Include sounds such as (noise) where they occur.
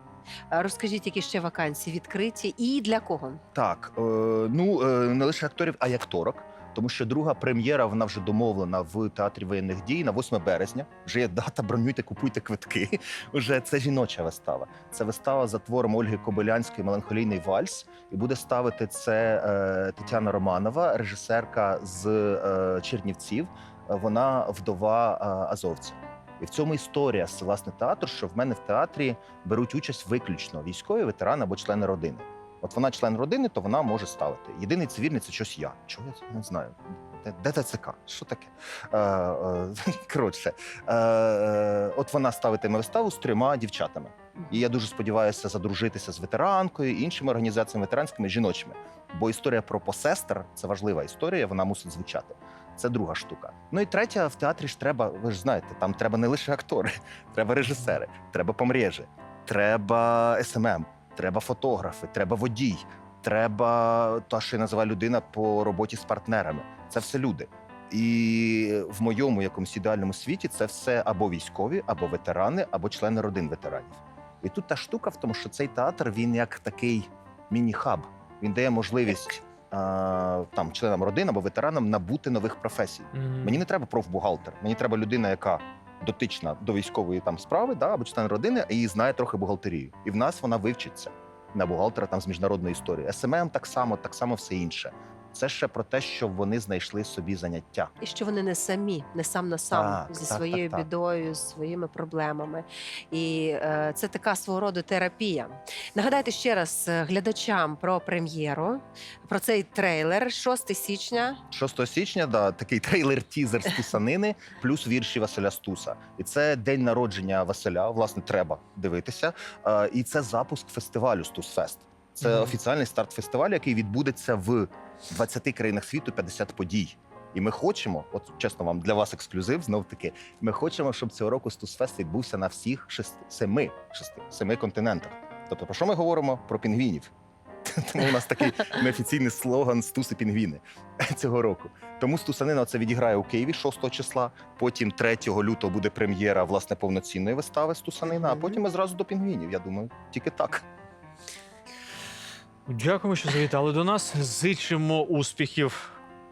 Е, Розкажіть, які ще вакансії відкриті і для кого? Так, е, ну е, не лише акторів, а й акторок. Тому що друга прем'єра вона вже домовлена в театрі воєнних дій на 8 березня. Вже є дата, бронюйте, купуйте квитки. (laughs) Уже це жіноча вистава. Це вистава за твором Ольги Кобилянської Меланхолійний вальс. І буде ставити це е, Тетяна Романова, режисерка з е, Чернівців. Вона вдова е, азовця. І в цьому історія власне театру, що в мене в театрі беруть участь виключно військові, ветерани або члени родини. От вона член родини, то вона може ставити. Єдиний цивільний це щось я. Чого я не знаю? Де, ТЦК? Що таке? Е, е, (laughs) коротше, е, от вона ставитиме виставу з трьома дівчатами. І я дуже сподіваюся задружитися з ветеранкою, іншими організаціями ветеранськими, жіночими. Бо історія про посестер це важлива історія, вона мусить звучати. Це друга штука. Ну і третя, в театрі ж треба, ви ж знаєте, там треба не лише актори, (laughs) треба режисери, треба помрежі, треба СММ, треба фотографи, треба водій, треба та, що я називаю людина по роботі з партнерами. Це все люди. І в моєму якомусь ідеальному світі це все або військові, або ветерани, або члени родин ветеранів. І тут та штука в тому, що цей театр він як такий міні-хаб. Він дає можливість там членам родин або ветеранам набути нових професій. Мені не треба профбухгалтер, мені треба людина, яка дотична до військової там справи, да, або член родини, і знає трохи бухгалтерію. І в нас вона вивчиться на бухгалтера там з міжнародної історії. СММ так само, так само все інше. Це ще про те, що вони знайшли собі заняття. І що вони не самі, не сам на сам Так, зі так, своєю так, так. бідою, з своїми проблемами. І е, це така свого роду терапія. Нагадайте ще раз е, глядачам про прем'єру, про цей трейлер 6 січня. 6 січня, да, такий трейлер-тізер з (laughs) Тусанини, плюс вірші Василя Стуса. І це день народження Василя. Власне, треба дивитися. Е, І це запуск фестивалю Стусфест. Це Мгм. офіціальний старт фестивалю, який відбудеться в 20 країнах світу 50 подій. І ми хочемо, от чесно вам для вас ексклюзив, знов таки. Ми хочемо, щоб цього року Стусфест відбувся на всіх шести, семи, шести, семи континентах. Тобто, про що ми говоримо? Про пінгвінів. (laughs) Тому у нас такий неофіційний слоган Стуси пінгвіни цього року. Тому Стусанина це відіграє у Києві 6 числа. Потім 3 лютого буде прем'єра власне повноцінної вистави Стусанина. А потім ми зразу до пінгвінів. Я думаю, тільки так. Дякуємо, що завітали до нас. Зичимо успіхів